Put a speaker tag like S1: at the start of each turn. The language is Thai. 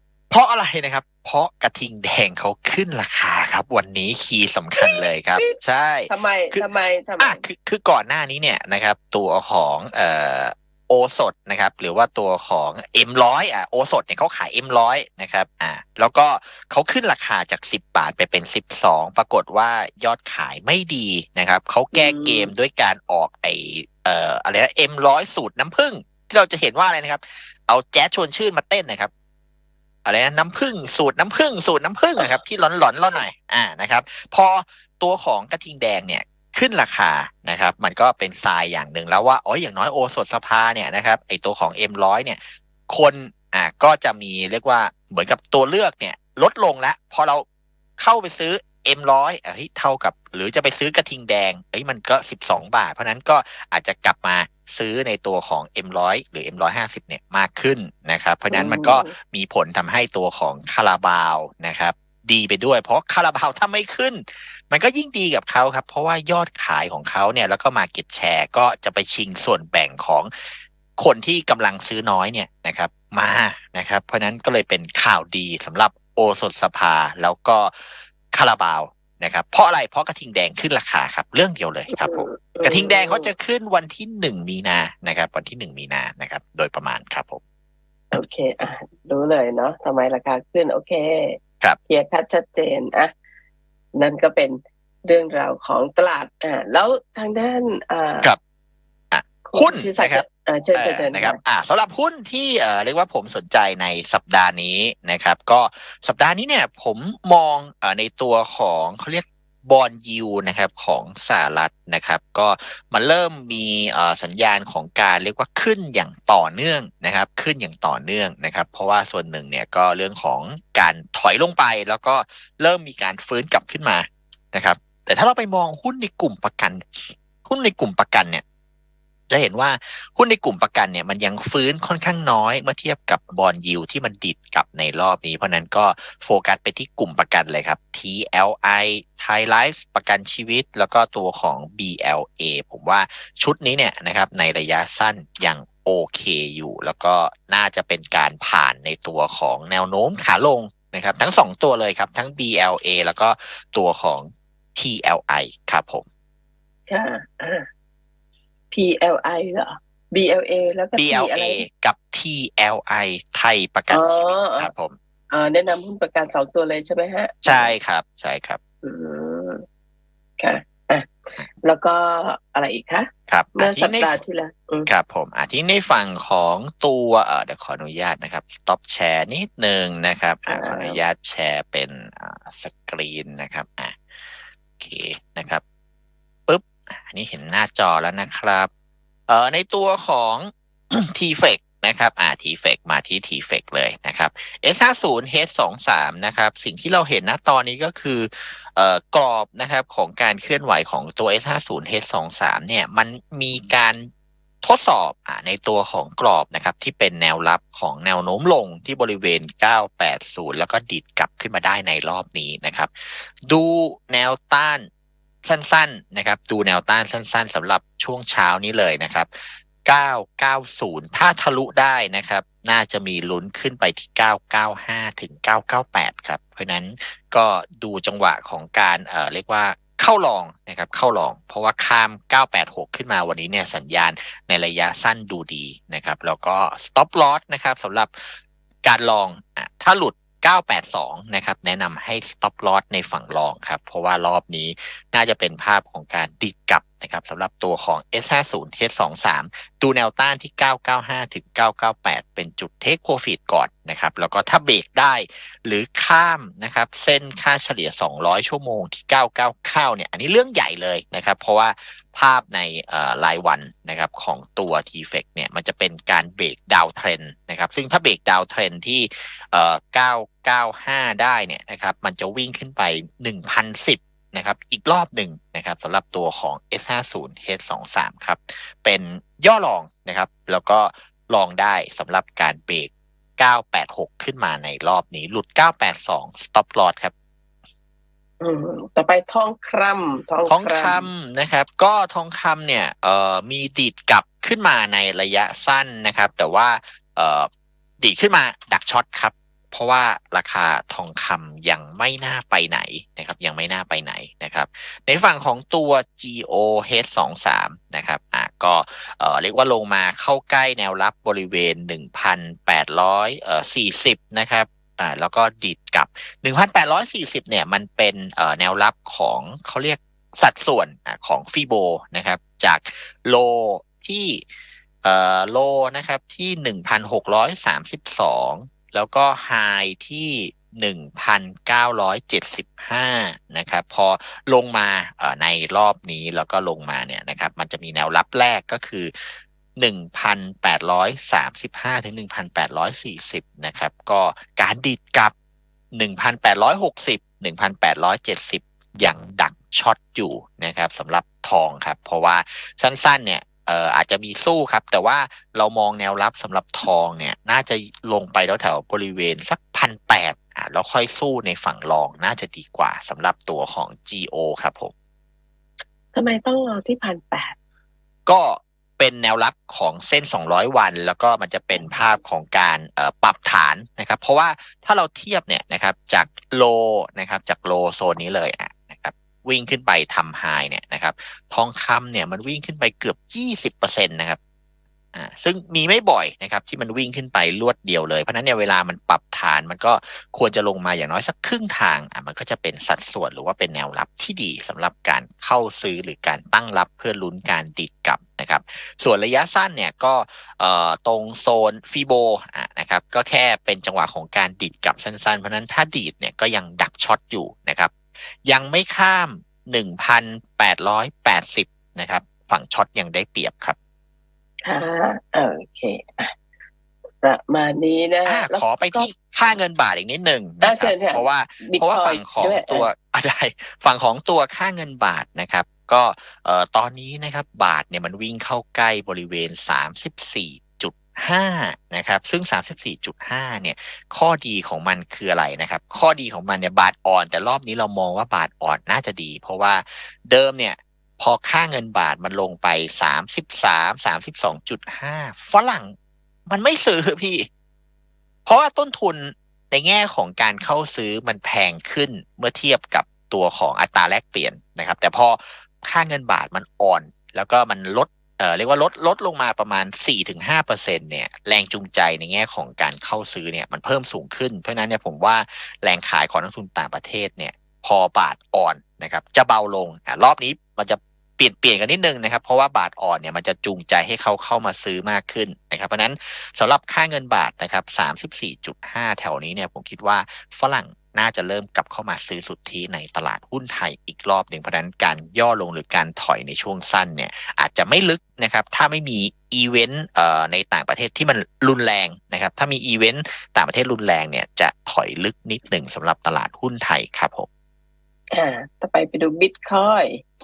S1: เพราะอะไรนะครับ เพราะกระทิงแดงเขาขึ้นราคาครับ วันนี้คีย์สำคัญเลยครับ ใช่
S2: ทำไม
S1: คือ
S2: ทำไมทำไม
S1: อะคือคือก่อนหน้านี้เนี่ยนะครับ ตัวของเอ่อโอสดนะครับ หรือว่าตัวของ M100 อะโอสดเนี่ยเขาขาย M100 นะครับอ่าแล้วก็เขาขึ้นราคาจาก 10 บาทไปเป็น 12 ปรากฏว่ายอดขายไม่ดีนะครับเขาแก้เกมด้วยการออกไอเอ่ออะไรนะ M100 สูตรน้ำผึ้งที่เราจะเห็นว่าอะไรนะครับ เอาแจ๊สชวนชื่นมาเต้นนะครับ อะไรนะน้ำผึ้งสูตรน้ำผึ้งสูตรน้ำผึ้งนะครับ ที่หลอนหลอนเราหน่อยอ่านะครับ พอตัวของกระทิงแดงเนี่ยขึ้นราคานะครับ มันก็เป็นทรายอย่างหนึ่งแล้วว่าอ๋ออย่างน้อยโอสถสภาเนี่ยนะครับไอตัวของ M100 เนี่ย คนอ่าก็จะมีเรียกว่าเหมือนกับตัวเลือกเนี่ย ลดลงแล้วพอเราเข้าไปซื้อ เอ็มร้อยเฮ้ยเท่ากับ หรือจะไปซื้อกระทิงแดงเอ้ยมันก็ 12 บาท เพราะนั้นก็อาจจะกลับมาซื้อในตัวของ M100 หรือ M150 เนี่ยมากขึ้นนะครับ เพราะนั้นมันก็มีผลทำให้ตัวของคาราบาวนะครับดีไปด้วย เพราะคาราบาวถ้าไม่ขึ้น มันก็ยิ่งดีกับเขาครับ เพราะว่ายอดขายของเขาเนี่ยแล้วก็มาเก็ตแชร์ก็จะไปชิงส่วนแบ่งของคนที่กำลังซื้อน้อยเนี่ยนะครับมานะครับ เพราะนั้นก็เลยเป็นข่าวดีสำหรับโอสถสภาแล้วก็าราบาวนะครับเพราะอะไรเพราะกระทิงแดงขึ้นราคาครับ เรื่องเดียวเลยครับผมกระทิงแดงเขาจะขึ้นวันที่หนึ่งมีนานะครับ วันที่หนึ่งมีนานะครับ โดยประมาณครับผม
S2: โอเคอะรู้เลยเนาะทำไมราคาขึ้น โอเค
S1: ครับ
S2: เคลียร์คัดชัดเจนอะนั่นก็เป็นเรื่องราวของตลาดอ่าแล้วทางด้านอ่า
S1: ครับอะ
S2: คุณ
S1: หุ้น
S2: พิศักดิ์
S1: นะครับ
S2: อ่าเชิญ
S1: เอ่
S2: เชิญ
S1: อ
S2: เชิญ
S1: นะครับอ่าสำหรับหุ้นที่เอ่อเรียกว่าผมสนใจในสัปดาห์นี้นะครับ ก็สัปดาห์นี้เนี่ยผมมองเอ่อในตัวของเขาเรียกบอลยูนะครับของสหรัฐนะครับ ก็มันเริ่มมีเอ่อสัญญาณของการเรียกว่าขึ้นอย่างต่อเนื่องนะครับ ขึ้นอย่างต่อเนื่องนะครับ เพราะว่าส่วนหนึ่งเนี่ยก็เรื่องของการถอยลงไป แล้วก็เริ่มมีการฟื้นกลับขึ้นมานะครับ แต่ถ้าเราไปมองหุ้นในกลุ่มประกัน หุ้นในกลุ่มประกันเนี่ย จะเห็นว่าหุ้นในกลุ่มประกันเนี่ยมันยังฟื้นค่อนข้างน้อยเมื่อเทียบกับบอลยิวที่มันดิดกลับในรอบนี้ เพราะนั้นก็โฟกัสไปที่กลุ่มประกันเลยครับ TLI Thai Life ประกันชีวิต แล้วก็ตัวของ BLA ผมว่าชุดนี้เนี่ยนะครับในระยะสั้นยังโอเคอยู่ แล้วก็น่าจะเป็นการผ่านในตัวของแนวโน้มขาลงนะครับทั้งสองตัวเลยครับ ทั้ง BLA แล้วก็ตัวของ TLI ครับผม
S2: ค่ะอ่ PLI เหรอ BLA แล้วก็ T อะไร
S1: BLA กับ TLI ไทยประกันชีวิต
S2: อ๋อ
S1: ครับผม
S2: อ่าแนะนำหุ้นประกันสองตัวเลยใช่ไหมฮะ
S1: ใช่ครับ ใช่ครับ
S2: อืมค่ะอะแล้วก็อะไรอีกคะ
S1: ครับ
S2: เมื่อ
S1: อะ
S2: สัป
S1: ที่ใน
S2: ดาห์ที่แล้วอืม
S1: ครับผมอาที่ในฝั่งของตัวเอ่อเดี๋ยวขออนุญาตนะครับ stop share นิดนึงนะครับอะขออนุญาตแชร์เป็นอ่าสกรีนนะครับอะโอเคนะครับปุ๊บ อันนี้เห็นหน้าจอแล้วนะครับเอ่อในตัวของ t f e c นะครับอ่า t f e c มาที่ t f e c เลยนะครับ S50 H23 นะครับ สิ่งที่เราเห็นนะตอนนี้ก็คือเอ่อกรอบนะครับของการเคลื่อนไหวของตัว S50 H23 เนี่ยมันมีการทดสอบอ่าในตัวของกรอบนะครับที่เป็นแนวรับของแนวโน้มลงที่บริเวณ 980 แล้วก็ดิดกลับขึ้นมาได้ในรอบนี้นะครับ ดูแนวต้าน สั้นๆนะครับ ดูแนวต้านสั้น ๆสำหรับช่วงเช้านี้เลยนะครับ 990 ถ้าทะลุได้นะครับ น่าจะมีลุ้นขึ้นไปที่ 995 ถึง 998 ครับ เพราะนั้นก็ดูจังหวะของการเอ่อเรียกว่าเข้าลองนะครับเข้าลอง เพราะว่าข้าม 986 ขึ้นมาวันนี้เนี่ยสัญญาณในระยะสั้นดูดีนะครับ แล้วก็ stop loss นะครับสำหรับการลองอะถ้าหลุด 982 นะครับ แนะนำให้ stop loss ในฝั่งรองครับ เพราะว่ารอบนี้น่าจะเป็นภาพของการดิดกลับ นะครับสำหรับตัวของ S50 H23 ดูแนวต้านที่ 995 ถึง 998 เป็นจุด take profit ก่อนนะครับแล้วก็ถ้าเบรกได้หรือข้ามนะครับเส้นค่าเฉลี่ย 200 ชั่วโมงที่ 999 เนี่ยอันนี้เรื่องใหญ่เลยนะครับ เพราะว่าภาพในรายวันนะครับของตัว t f e c เนี่ยมันจะเป็นการเบรกดาวเทรนนะครับซึ่งถ้าเบรกดาวเทรนที่ 995 ได้เนี่ยนะครับมันจะวิ่งขึ้นไป 1,010 นะครับอีกรอบหนึ่งนะครับสำหรับตัวของ S50 H23 ครับเป็นย่อลองนะครับ แล้วก็ลองได้สำหรับการเบรก 986 ขึ้นมาในรอบนี้ หลุด 982 stop loss ครับ
S2: อืมต่อไปทองคำทอง
S1: ทองคำนะครับ ก็ทองคำเนี่ยเอ่อมีดีดกลับขึ้นมาในระยะสั้นนะครับ แต่ว่าเอ่อดีดขึ้นมาดักช็อตครับ เพราะว่าราคาทองคำยังไม่น่าไปไหนนะครับ ยังไม่น่าไปไหนนะครับ ในฝั่งของตัว GOH23 นะครับอะก็เอ่อเรียกว่าลงมาเข้าใกล้แนวรับบริเวณ 1,840 นะครับอ่าแล้วก็ดีดกลับ 1,840 เนี่ยมันเป็นเอ่อแนวรับของเขาเรียกสัดส่วนอะของฟีโบนะครับ จากโลที่เอ่อโลนะครับที่ 1,632 แล้วก็ไฮที่ 1,975 นะครับ พอลงมาในรอบนี้แล้วก็ลงมาเนี่ยนะครับ มันจะมีแนวรับแรกก็คือ 1,835 ถึง 1,840 นะครับ ก็การดิดกลับ 1,860 1,870ยังดักช็อตอยู่นะครับสำหรับทองครับ เพราะว่าสั้นๆเนี่ย เอ่ออาจจะมีสู้ครับ แต่ว่าเรามองแนวรับสำหรับทองเนี่ยน่าจะลงไปแถวๆบริเวณสักพันแปดอ่าแล้วค่อยสู้ในฝั่งรองน่าจะดีกว่าสำหรับตัวของ GO ครับผม
S2: ทำไมต้องรอที่พันแปด
S1: ก็เป็นแนวรับของเส้น 200 วัน แล้วก็มันจะเป็นภาพของการปรับฐานนะครับ เพราะว่าถ้าเราเทียบเนี่ยนะครับจากโลนะครับจากโลโซนนี้เลยอะนะครับ วิ่งขึ้นไปทำไฮเนี่ยนะครับทองคำเนี่ยมันวิ่งขึ้นไปเกือบ 20%นะครับอ่าซึ่งมีไม่บ่อยนะครับที่มันวิ่งขึ้นไปรวดเดียวเลย เพราะนั้นเนี่ยเวลามันปรับฐานมันก็ควรจะลงมาอย่างน้อยสักครึ่งทางอะมันก็จะเป็นสัดส่วนหรือว่าเป็นแนวรับที่ดีสำหรับการเข้าซื้อหรือการตั้งรับเพื่อลุ้นการดิดกลับนะครับ ส่วนระยะสั้นเนี่ยก็ตรงโซนฟีโบอะนะครับก็แค่เป็นจังหวะของการดิดกลับสั้นๆ เพราะนั้นถ้าดีดเนี่ยก็ยังดักช็อตอยู่นะครับ ยังไม่ข้าม 1,880 นะครับ ฝั่งช็อตยังได้เปรียบครับ
S2: ค่ะโอเคอะประมาณนี้นะ
S1: อะ
S2: แล้ว
S1: ขอไปที่ค่าเงินบาทอีกนิดหนึ่ง
S2: อะ
S1: นะค
S2: เชิ
S1: รับ
S2: ญค่ะ
S1: เพราะว่า
S2: Bitcoin
S1: เพราะว่าฝั่งของ
S2: ด้วย
S1: ตัวอะได้ฝั่งของตัวค่าเงินบาทนะครับ ก็เอ่อตอนนี้นะครับบาทเนี่ยมันวิ่งเข้าใกล้บริเวณ 34.5 นะครับ ซึ่ง 34.5 เนี่ย ข้อดีของมันคืออะไรนะครับ ข้อดีของมันเนี่ยบาทอ่อน แต่รอบนี้เรามองว่าบาทอ่อนน่าจะดี เพราะว่าเดิมเนี่ยพอค่าเงินบาทมันลงไป 33 32.5 ฝรั่งมันไม่ซื้อพี่ เพราะว่าต้นทุนในแง่ของการเข้าซื้อมันแพงขึ้นเมื่อเทียบกับตัวของอัตราแลกเปลี่ยนนะครับ แต่พอค่าเงินบาทมันอ่อน แล้วก็มันลด เรียกว่าลดลดลงมาประมาณ 4-5%เนี่ยแรงจูงใจในแง่ของการเข้าซื้อเนี่ยมันเพิ่มสูงขึ้น เพราะนั้นเนี่ยผมว่าแรงขายของนักทุนต่างประเทศเนี่ยพอบาทอ่อนนะครับจะเบาลงอะรอบนี้มันจะเปลี่ยนเปลี่ยนกันนิดนึงนะครับ เพราะว่าบาทอ่อนเนี่ยมันจะจูงใจให้เขาเข้ามาซื้อมากขึ้นนะครับ เพราะฉะนั้นสำหรับค่าเงินบาทนะครับ 34.5 แถวนี้เนี่ยผมคิดว่าฝรั่ง น่าจะเริ่มกลับเข้ามาซื้อสุทธิในตลาดหุ้นไทยอีกรอบหนึ่งเพราะนั้นการย่อลงหรือการถอยในช่วงสั้นเนี่ยอาจจะไม่ลึกนะครับถ้าไม่มีอีเวนต์ในต่างประเทศที่มันรุนแรงนะครับถ้ามีอีเวนต์ต่างประเทศรุนแรงเนี่ยจะถอยลึกนิดหนึ่งสำหรับตลาดหุ้นไทยครับผม
S2: อ่าต่อไปไปดูบิตคอย